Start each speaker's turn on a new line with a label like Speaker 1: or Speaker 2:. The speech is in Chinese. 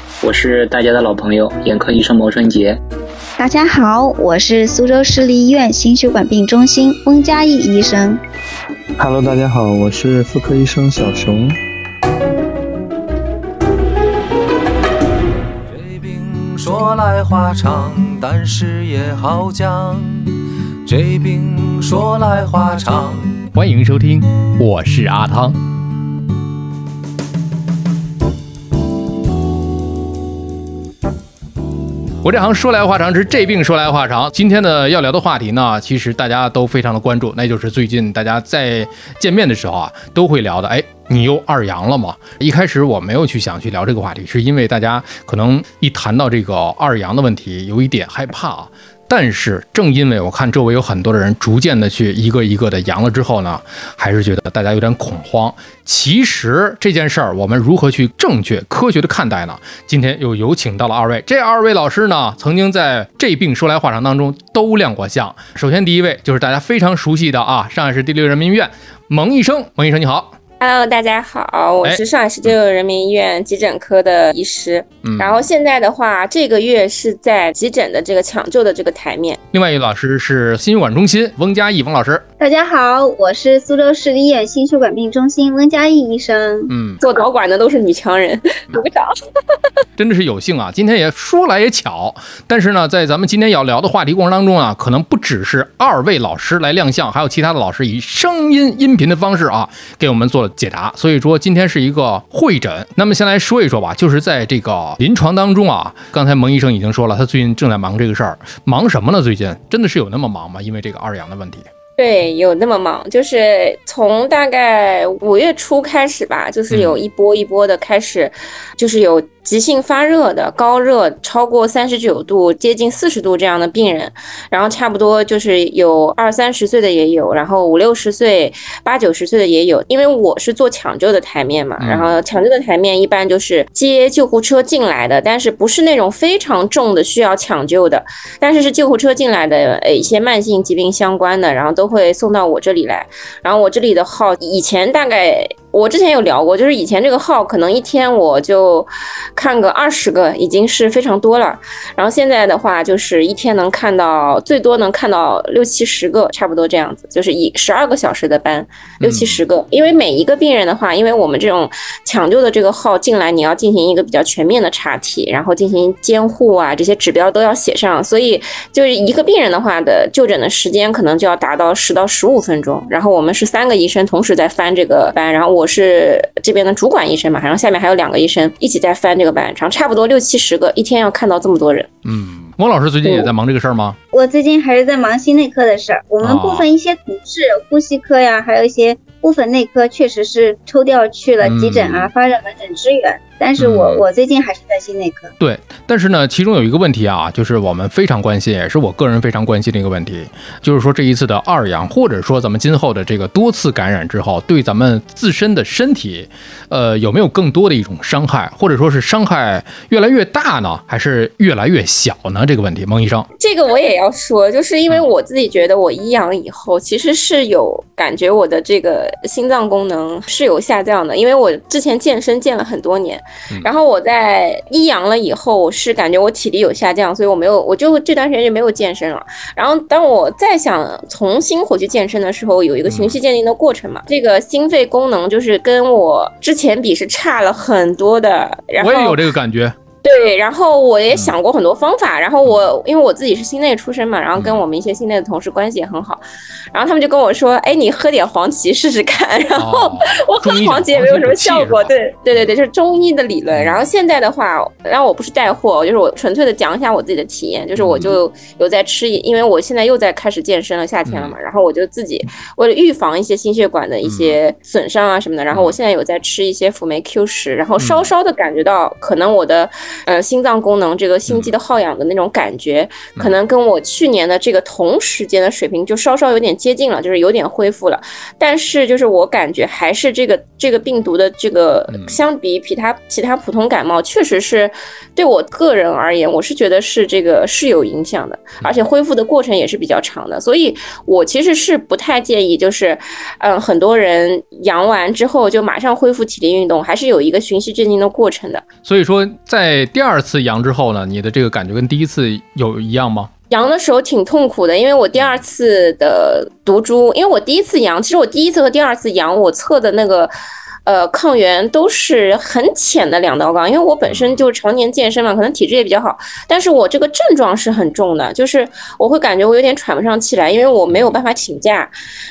Speaker 1: 我是大家的老朋友，眼科医生毛春杰。
Speaker 2: 大家好，我是苏州市立医院心血管病中心翁佳义医生。
Speaker 3: Hello，大家好，我是妇科医生小熊。
Speaker 4: 说来话长，但是也好讲。这病说来话长。
Speaker 5: 欢迎收听，我是阿汤。我这行说来话长，是这病说来话长。今天呢要聊的话题呢，其实大家都非常的关注，那就是最近大家在见面的时候啊，都会聊的。哎，你又二阳了吗？一开始我没有去想去聊这个话题，是因为大家可能一谈到这个二阳的问题，有一点害怕啊。但是正因为我看周围有很多的人逐渐的去一个一个的阳了之后呢，还是觉得大家有点恐慌。其实这件事儿我们如何去正确科学的看待呢？今天又有请到了二位，这二位老师呢，曾经在这病说来话长当中都亮过相。首先第一位就是大家非常熟悉的啊，上海市第六人民医院蒙医生，蒙医生你好。
Speaker 6: Hello，大家好，我是上海市第六人民医院急诊科的医师。
Speaker 5: 嗯
Speaker 6: 然后现在的话，这个月是在急诊的这个抢救的这个台面。
Speaker 5: 另外一位老师是心血管中心翁佳义翁老师，
Speaker 2: 大家好，我是苏州市立医院心血管病中心温佳义医生。
Speaker 5: 嗯，
Speaker 6: 做导管的都是女强人，鼓个掌。
Speaker 5: 真的是有幸啊！今天也说来也巧，但是呢，在咱们今天要聊的话题过程当中啊，可能不只是二位老师来亮相，还有其他的老师以声音音频的方式啊，给我们做了解答。所以说今天是一个会诊。那么先来说一说吧，就是在这个临床当中啊，刚才蒙医生已经说了，他最近正在忙这个事儿，忙什么呢？最近真的是有那么忙吗？因为这个二阳的问题。
Speaker 6: 对，有那么忙，就是从大概五月初开始吧，就是有一波一波的开始，就是有急性发热的、高热超过三十九度、接近四十度这样的病人，然后差不多就是有二三十岁的也有，然后五六十岁、八九十岁的也有。因为我是做抢救的台面嘛，
Speaker 5: 嗯
Speaker 6: 然后抢救的台面一般就是接救护车进来的，但是不是那种非常重的需要抢救的，但是是救护车进来的，呃，一些慢性疾病相关的，然后都会送到我这里来。然后我这里的号以前大概我之前有聊过，就是以前这个号可能一天我就看个二十个，已经是非常多了。然后现在的话，就是一天能看到最多能看到六七十个，差不多这样子，就是以十二个小时的班，六七十个。因为每一个病人的话，因为我们这种抢救的这个号进来，你要进行一个比较全面的查体，然后进行监护啊，这些指标都要写上，所以就是一个病人的话的就诊的时间可能就要达到十到十五分钟。然后我们是三个医生同时在翻这个班，然后我是这边的主管医生嘛，然后下面还有两个医生一起在翻这个班，然后差不多六七十个，一天要看到这么多人。
Speaker 5: 嗯，汪老师最近也在忙这个事儿吗？
Speaker 2: 我最近还是在忙心内科的事儿，我们
Speaker 5: 哦
Speaker 2: 部分一些同事，呼吸科呀，还有一些部分内科，确实是抽调去了急诊啊，发热门诊支援。但是我、
Speaker 5: 嗯
Speaker 2: 我最近还是在心内科。
Speaker 5: 对，但是呢，其中有一个问题啊，就是我们非常关心，也是我个人非常关心的一个问题，就是说这一次的二阳，或者说咱们今后的这个多次感染之后，对咱们自身的身体，呃，有没有更多的一种伤害，或者说是伤害越来越大呢，还是越来越小呢？这个问题，孟医生，
Speaker 6: 这个我也要说，就是因为我自己觉得我一阳以后，其实是有感觉我的这个心脏功能是有下降的，因为我之前健身健了很多年，然后我在一阳了以后，我是感觉我体力有下降，所以我没有，我就这段时间就没有健身了。然后当我再想重新回去健身的时候，有一个循序渐进的过程嘛，这个心肺功能就是跟我之前比是差了很多的。然后
Speaker 5: 我也有这个感觉，
Speaker 6: 对，然后我也想过很多方法，然后我因为我自己是心内出身嘛，然后跟我们一些心内的同事关系也很好，然后他们就跟我说，哎，你喝点黄芪试试看，然后
Speaker 5: 哦
Speaker 6: 我喝
Speaker 5: 中医
Speaker 6: 黄芪也没有什么效果，对对对对，就是中医的理论。然后现在的话，然后我不是带货，就是我纯粹的讲一下我自己的体验，就是我就有在吃，因为我现在又在开始健身了，夏天了嘛，然后我就自己为了预防一些心血管的一些损伤啊什么的，然后我现在有在吃一些辅酶 Q 十，然后稍稍的感觉到可能我的呃心脏功能这个心肌的耗氧的那种感觉，可能跟我去年的这个同时间的水平就稍稍有点接近了，就是有点恢复了。但是就是我感觉还是这个这个病毒的这个相比比他其他普通感冒，确实是对我个人而言，我是觉得是这个是有影响的，而且恢复的过程也是比较长的。所以我其实是不太建议，就是嗯很多人阳完之后就马上恢复体力运动，还是有一个循序渐进的过程的。
Speaker 5: 所以说，在第二次阳之后呢，你的这个感觉跟第一次有一样吗？
Speaker 6: 阳的时候挺痛苦的，因为我第二次的毒株，因为我第一次阳，其实我第一次和第二次阳，我测的那个呃抗原都是很浅的两道杠，因为我本身就常年健身嘛，可能体质也比较好，但是我这个症状是很重的，就是我会感觉我有点喘不上气来，因为我没有办法请假。